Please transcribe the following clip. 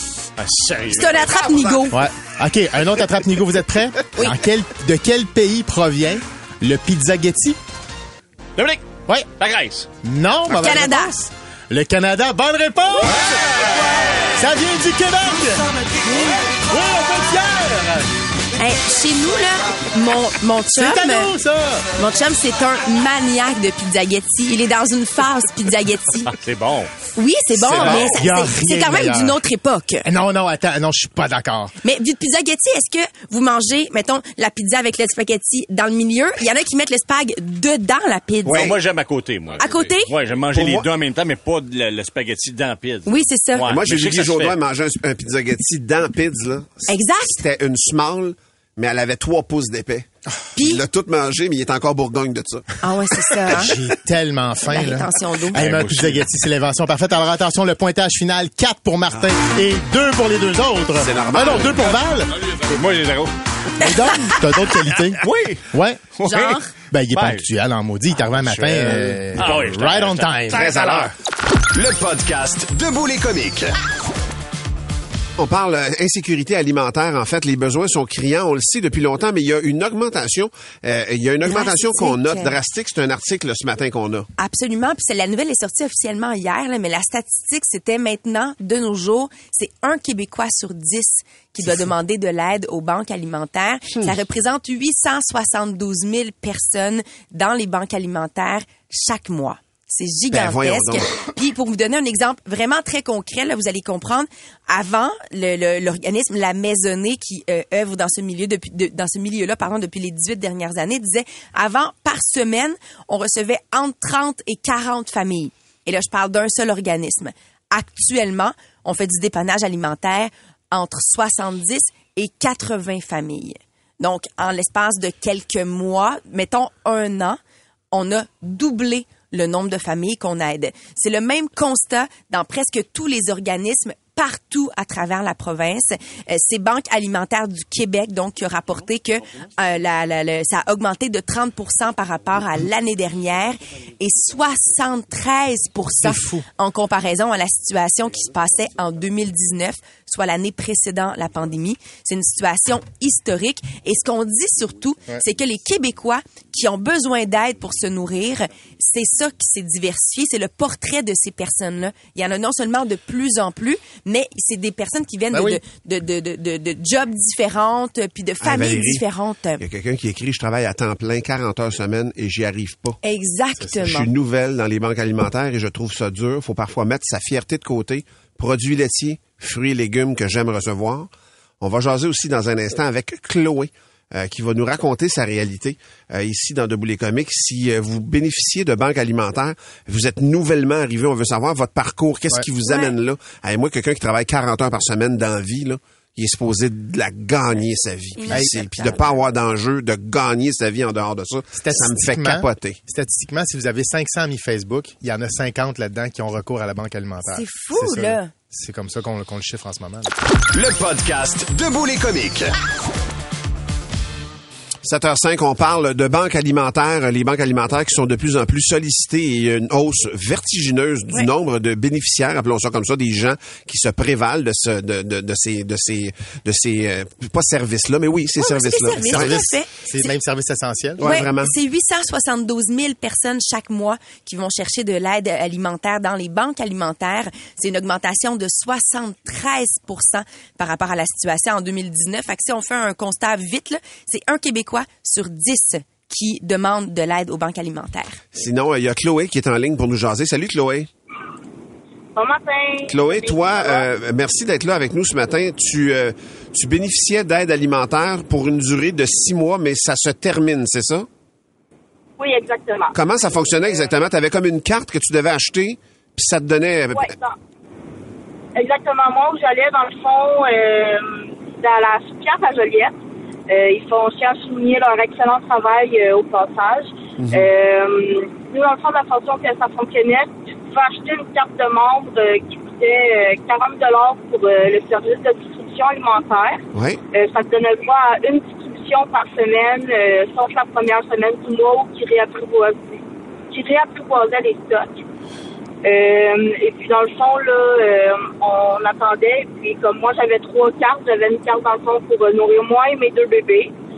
Ah, sérieux? C'est un attrape-nigo. Ouais. OK, un autre attrape-nigo, vous êtes prêts? Dans quel, de quel pays provient le pizzaghetti? Dominique? Ouais. La Grèce. Non, mauvaise Canada. réponse. Le Canada, bonne réponse! Ça vient du Québec! Oui, on peut! Hey, chez nous, là, mon, mon chum... C'est à nous, ça! Mon chum, c'est un maniaque de pizzaghetti. Il est dans une phase pizzaghetti. Ah, c'est bon. Oui, c'est bon, C'est bon. mais c'est- quand même d'une autre époque. Non, non, attends, non, je suis pas d'accord. Mais du pizzaghetti, est-ce que vous mangez, mettons, la pizza avec le spaghetti dans le milieu? Il y en a qui mettent le spag dedans la pizza. Ouais, moi, j'aime à côté, moi. À côté? Ouais, j'aime manger Pour les moi- deux en même temps, mais pas de le, le spaghetti dans la pizza. Oui, c'est ça. Ouais. Moi, j'ai vu que Jourdain manger un, un pizzaghetti dans Pizza, là. Exact. C'était une small, mais elle avait trois pouces d'épais. Puis- Il l'a tout mangé, mais il est encore bourgogne de ça. Ah ouais, c'est ça. hein? J'ai tellement faim, La là. rétention d'eau. Hey, mais pizzaghetti, c'est l'invention parfaite. Alors attention, le pointage final, 4 pour Martin et 2 pour les deux autres. C'est normal. Ah non, 2 pour Val. Moi, j'ai zéro. Donc, t'as d'autres qualités? Oui. Ouais. Genre? Ben, il est Ben, ponctuel en maudit. Il est arrivé un matin, euh, Ah oui, right on time. Très à l'heure. Le podcast Debout les comiques. On parle euh, insécurité alimentaire. En fait, les besoins sont criants. On le sait depuis longtemps, mais il y a une augmentation. euh, il y a une augmentation qu'on note Drastique. C'est un article ce matin qu'on a. Absolument. Puis c'est- la nouvelle est sortie officiellement hier, là, mais la statistique, c'était maintenant, de nos jours, c'est un Québécois sur dix qui doit demander de l'aide aux banques alimentaires. Ça représente 872 000 personnes dans les banques alimentaires chaque mois. C'est Ben, gigantesque. Puis pour vous donner un exemple vraiment très concret, là, vous allez comprendre. Avant, l'organisme La Maisonnée qui euh, œuvre dans ce milieu depuis de- dans ce milieu-là, pardon, depuis les 18 dernières années, disait avant par semaine, on recevait entre 30 et 40 familles. Et là, je parle d'un seul organisme. Actuellement, on fait du dépannage alimentaire entre 70 et 80 familles. Donc, en l'espace de quelques mois, mettons un an, on a doublé le nombre de familles qu'on aide. C'est le même constat dans presque tous les organismes partout à travers la province. Euh, c'est Banque alimentaire du Québec donc qui a rapporté que euh, la- la- la- ça a augmenté de 30 par rapport à l'année dernière et 73% en comparaison à la situation qui se passait en 2019, soit l'année précédant la pandémie. C'est une situation historique et ce qu'on dit surtout, c'est que les Québécois qui ont besoin d'aide pour se nourrir, c'est ça qui s'est diversifié, c'est le portrait de ces personnes-là. Il y en a non seulement de plus en plus, mais c'est des personnes qui viennent Ben de, oui. de, de, de, de, jobs différentes, puis de familles Valérie, différentes. Il y a quelqu'un qui écrit, je travaille à temps plein, 40 heures semaine et j'y arrive pas. Je Exactement. suis nouvelle dans les banques alimentaires et je trouve ça dur. Faut parfois mettre sa fierté de côté. Produits laitiers, fruits et légumes que j'aime recevoir. On va jaser aussi dans un instant avec Chloé. euh, qui va nous raconter sa réalité euh, ici dans Debout les comiques. Si euh, vous bénéficiez de banques alimentaires, vous êtes nouvellement arrivé, on veut savoir votre parcours, qu'est-ce Ouais. qui vous amène là? Hey, moi, quelqu'un qui travaille 40 heures par semaine dans la vie, là, il est supposé de la gagner sa vie. Puis, puis de pas avoir d'enjeu, de gagner sa vie en dehors de ça, ça me fait capoter. Statistiquement, si vous avez 500 amis Facebook, il y en a 50 là-dedans qui ont recours à la banque alimentaire. C'est fou, là. C'est comme ça qu'on le chiffre en ce moment. là. Le podcast Debout les comiques. 7h05, on parle de banques alimentaires, les banques alimentaires qui sont de plus en plus sollicitées et il y a une hausse vertigineuse du Oui. nombre de bénéficiaires, appelons ça comme ça, des gens qui se prévalent de ce, de, de, de ces, de ces, de ces, euh, pas services-là, mais oui, ces Oui, oui, c'est services-là. C'est le même service essentiel. Ouais, vraiment. C'est 872 000 personnes chaque mois qui vont chercher de l'aide alimentaire dans les banques alimentaires. C'est une augmentation de 73% par rapport à la situation en 2019. Fait que si on fait un constat vite, c'est un Québécois sur 10 qui demande de l'aide aux banques alimentaires. Sinon, euh, il y a Chloé qui est en ligne pour nous jaser. Salut Chloé. Bon matin. Chloé, toi, euh, merci d'être là avec nous ce matin. Tu, euh, tu bénéficiais d'aide alimentaire pour une durée de six mois, mais ça se termine, c'est ça? Oui, exactement. Comment ça fonctionnait exactement? Tu avais comme une carte que tu devais acheter, puis ça te donnait... Oui, exactement. Moi, j'allais, dans le fond, euh, dans la carte à Joliette, ils font chiens souligner leur excellent travail euh, au passage. Euh, nous, dans le fond, la façon que ça fonctionnait, tu pouvais acheter une carte de membre euh, qui coûtait euh, 40 pour euh, le service de distribution alimentaire. Oui. Euh, ça te donnait le droit à une distribution par semaine, euh, sauf la première semaine du mois où qui réapprivoisait, qui réapprivoisait les stocks. Euh, et puis dans le fond, là, euh, on attendait. Et puis comme moi, j'avais trois cartes. J'avais une carte dans le fond pour euh, nourrir moi et mes deux bébés.